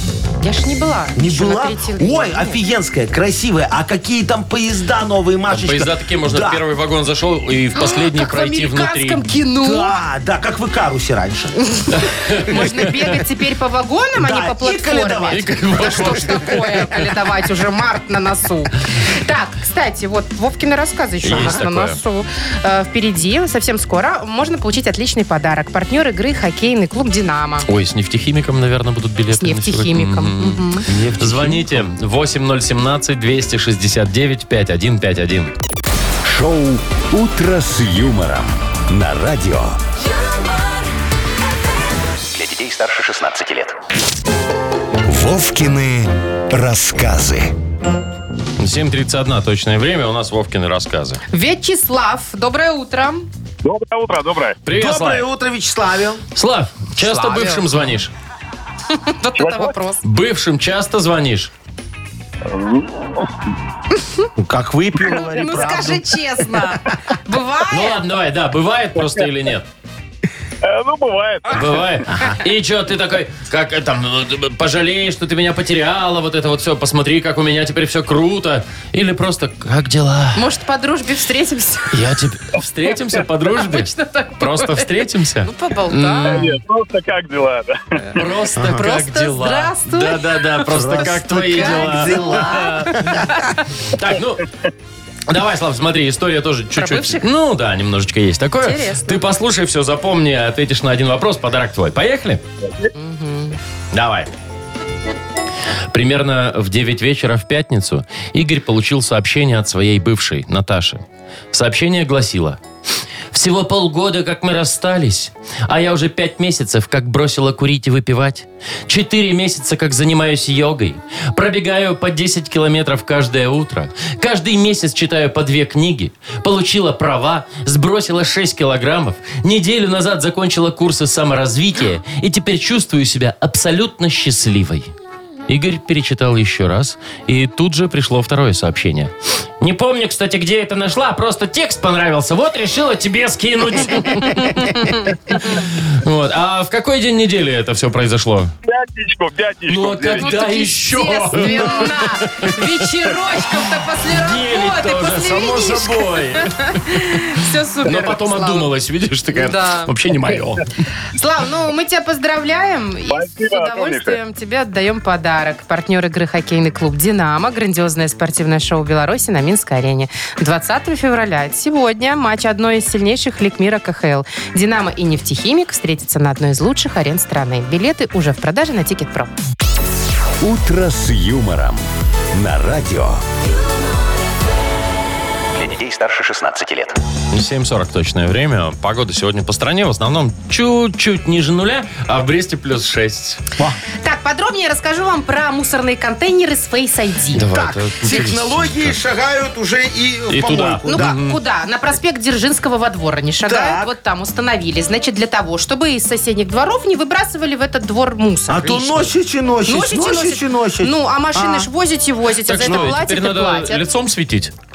Я ж не была. Не еще на была? третьей линии. Ой, офигенская, красивая. А какие там поезда новые, Машечка? Поезда такие, можно да. в первый вагон зашел и в последний А, Как в пройти внутри. американском кино. Да, да, как в Икарусе раньше. Можно бегать теперь по вагонам, а Да, не по и платформе. калядовать. Да что ж такое, калядовать уже март на носу. Так, кстати, вот Вовкины рассказы еще у Есть нас на такое. носу. Э, Впереди, совсем скоро, можно получить отличный подарок. Партнер игры хоккейный клуб «Динамо». Ой, с нефтехимиком, наверное, будут билеты. С на сегодня. нефтехимиком. Мгм. Мгм. Звоните 8017-269-5151. Шоу «Утро с юмором» на радио. Для детей старше 16 лет. Вовкины рассказы. 7.31 точное время, у нас Вовкины рассказы. Вячеслав, доброе утро. Доброе утро, доброе. Привет, Доброе Слав. утро, Вячеславе. Слав, часто Славе. бывшим звонишь? Вот это вопрос. Бывшим часто звонишь? Как выпил, говори Ну правду. скажи честно, Ну бывает? ладно, давай, да, бывает просто или нет? Э, ну, бывает. Бывает. И что, ты такой, как э, там, э, э, пожалеешь, что ты меня потеряла, вот это вот все, посмотри, как у меня теперь все круто. Или просто, как дела? Может, по дружбе встретимся? Я тебе... Встретимся по дружбе? Обычно так Просто бывает. встретимся? Ну, поболтаем. Нет, просто как дела, да? Просто как Просто дела. здравствуй. Да-да-да, просто, как твои как дела. Так, ну... Давай, Слав, смотри, история тоже чуть-чуть. бывших? Ну да, немножечко есть такое. Интересно. Ты послушай все, запомни, ответишь на один вопрос, подарок твой. Поехали? Давай. Примерно в 9 вечера в пятницу Игорь получил сообщение от своей бывшей, Наташи. Сообщение гласило. «Всего полгода, как мы расстались, а я уже пять месяцев, как бросила курить и выпивать. Четыре месяца, как занимаюсь йогой. Пробегаю по 10 километров каждое утро. Каждый месяц читаю по две книги. Получила права, сбросила 6 килограммов. Неделю назад закончила курсы саморазвития и теперь чувствую себя абсолютно счастливой». Игорь перечитал еще раз, и тут же пришло второе сообщение. Не помню, кстати, где это нашла, а просто текст понравился. Вот решила тебе скинуть. Вот. А в какой день недели это все произошло? Пятничку, пятничку. Ну, а блядь. когда еще? Естественно. Вечерочком-то Недели после работы, тоже, после само винишка. собой. Все супер. Но потом Слава. одумалась, видишь, такая, Да. вообще не мое. Слав, ну мы тебя поздравляем и Спасибо, с удовольствием тебе отдаем подарок. Партнер игры хоккейный клуб «Динамо», грандиозное спортивное шоу Беларуси на Минской арене. 20 февраля сегодня матч одной из сильнейших лиг мира КХЛ. «Динамо» и «Нефтехимик» встретятся на одной из лучших арен страны. Билеты уже в продаже на Тикет.Про. «Утро с юмором» на радио. Для детей старше 16 лет. 7.40 точное время. Погода сегодня по стране в основном чуть-чуть ниже нуля, а в Бресте плюс 6. Так, подробнее расскажу вам про мусорные контейнеры с Face ID. Так, технологии шагают уже и в И туда. помойку. Ну да. как, куда? На проспект Дзержинского во двор они шагают, Так. вот там установили. Значит, для того, чтобы из соседних дворов не выбрасывали в этот двор мусор. А то лишний. носичи, носичи, носичи, носичи. Ну, а машины А. ж возить и возить, а Так за это что, платят теперь и надо платят. лицом светить?